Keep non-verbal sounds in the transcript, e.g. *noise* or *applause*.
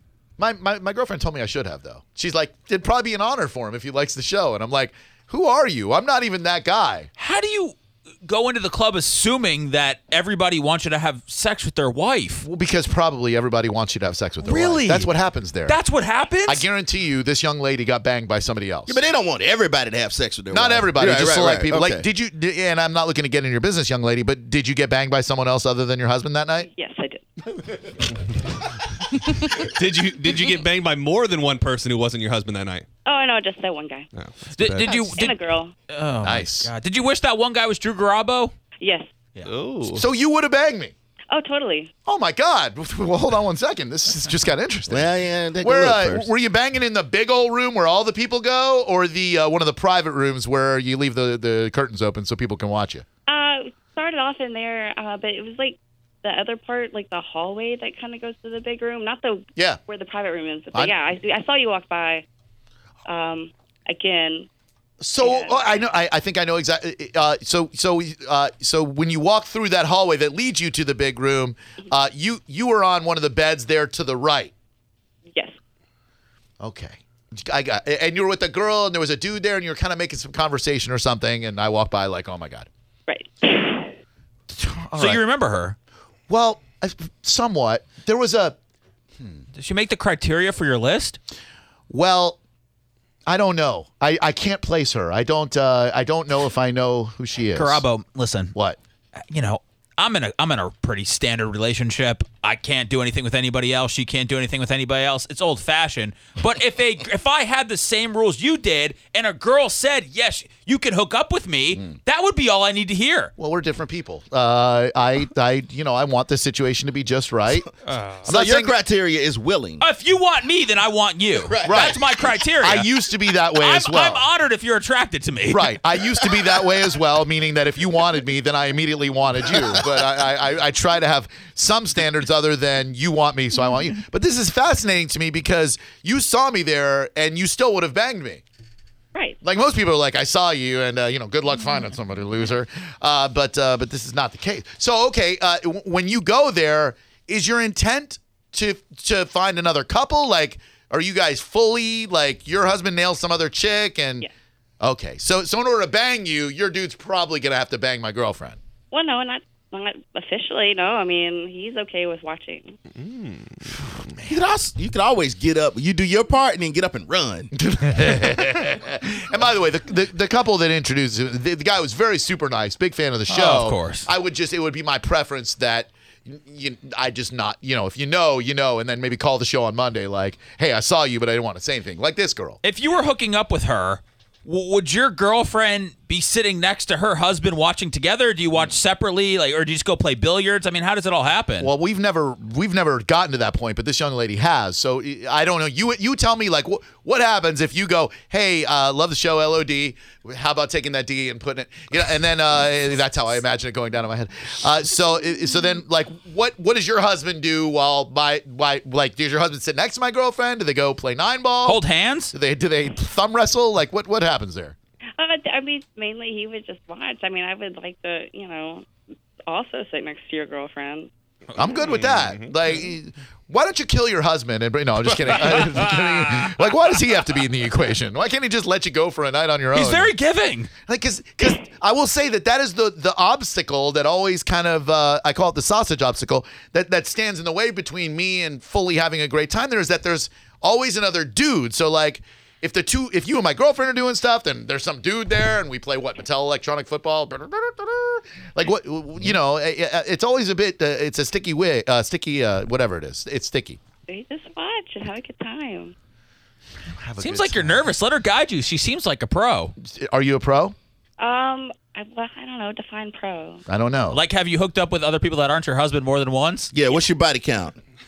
My, my, my girlfriend told me I should have though. She's like, it'd probably be an honor for him if he likes the show. And I'm like, who are you? I'm not even that guy. How do you go into the club assuming that everybody wants you to have sex with their wife? Well, because probably everybody wants you to have sex with their wife. Really? That's what happens there. That's what happens? I guarantee you, this young lady got banged by somebody else. Yeah, but they don't want everybody to have sex with their not wife. everybody, Right, just right, select right. people. Okay. Like, did you? Did, and I'm not looking to get in your business, young lady. But did you get banged by someone else other than your husband that night? Yes, I did. Did you did *laughs* you get banged by more than one person who wasn't your husband that night? Oh no, just that one guy No. Did, did you and a did, girl. oh my Nice. God. did you wish that one guy was Drew Garabo? Yes. Oh. So you would have banged me. Oh, totally. Oh my God! *laughs* Well, hold on one second. This is just got interesting. Well, yeah. Take Where a look uh, first. were you banging in the big old room where all the people go, or the uh, one of the private rooms where you leave the, the curtains open so people can watch you? Uh, started off in there, uh, but it was like the other part, like the hallway that kind of goes to the big room, not the Yeah. where the private room is. But I- yeah, I, see- I saw you walk by. Um, again. So Yeah. oh, I know. I, I think I know exactly. Uh, so so uh, so when you walk through that hallway that leads you to the big room, uh, you you were on one of the beds there to the right. Yes. Okay. I got and you were with a girl and there was a dude there and you were kind of making some conversation or something and I walked by like oh my god. Right. *laughs* All so right. you remember her? well, I- somewhat. There was a Did she make the criteria for your list? Well, I don't know. I, I can't place her. I don't uh, I don't know if I know who she is. Carabo, listen, What? you know, I'm in a I'm in a pretty standard relationship. I can't do anything with anybody else. She can't do anything with anybody else. It's old fashioned. But if a if I had the same rules you did, and a girl said yes, you can hook up with me, Hmm. that would be all I need to hear. Well, we're different people. Uh, I I you know I want the situation to be just *laughs* right. I'm So not your saying criteria is willing. If you want me, then I want *laughs* you. Right. That's my criteria. I used to be that way I'm, as well. I'm honored if you're attracted to me. Right. I used to be that way as well, meaning that if you wanted me, then I immediately wanted *laughs* you. But I, I- I, I try to have some standards other than you want me, so I want you. But this is fascinating to me because you saw me there and you still would have banged me. Right. Like most people are like, I saw you, and uh, you know, good luck finding somebody, loser. Uh, but uh, but this is not the case. So okay, uh, w- when you go there, is your intent to to find another couple? Like, are you guys fully like your husband nails some other chick and? Yeah. Okay, so so in order to bang you, your dude's probably gonna have to bang my girlfriend. Well, no, not not officially. No, I mean he's okay with watching. You could, also, you could always get up. You do your part and then get up and *laughs* run. And by the way, the, the, the couple that introduced him, the, the guy was very super nice, big fan of the show. of course. I would just, it would be my preference that you, I just not, you know, if you know, you know, and then maybe call the show on Monday like, hey, I saw you, but I didn't want to say anything. Like this girl. If you were hooking up with her, w- would your girlfriend be sitting next to her husband watching together? Do you watch separately, like, or do you just go play billiards? I mean, how does it all happen? Well, we've never we've never gotten to that point, but this young lady has. So I- I don't know. You you tell me like what what happens if you go, hey, uh, love the show, LOD. How about taking that D and putting it, you know, and then uh, that's how I imagine it going down in my head. Uh, so i- so then like what what does your husband do while my why like does your husband sit next to my girlfriend? Do they go play nine ball? Hold hands. Do they do they thumb wrestle? Like what what happens there? Uh, I mean, mainly he would just watch. I mean, I would like to, you know, also sit next to your girlfriend. I'm good with Mm-hmm. that. Like, why don't you kill your husband? And no, I'm just *laughs* kidding. *laughs* I'm just kidding. Like, why does he have to be in the equation? Why can't he just let you go for a night on your own? He's very giving. like, because I will say that that is the the obstacle that always kind of uh, I call it the sausage obstacle that that stands in the way between me and fully having a great time. There is that there's always another dude. So like. If the two, if you and my girlfriend are doing stuff, then there's some dude there, and we play what Mattel electronic football. Like what, you know, it's always a bit, uh, it's a sticky way, uh, sticky, uh, whatever it is, it's sticky. You just watch and have a good time. Seems like you're nervous. Let her guide you. She seems like a pro. Are you a pro? Um, I, well, I don't know. Define pro. I don't know. Like, have you hooked up with other people that aren't your husband more than once? Yeah, what's your body count?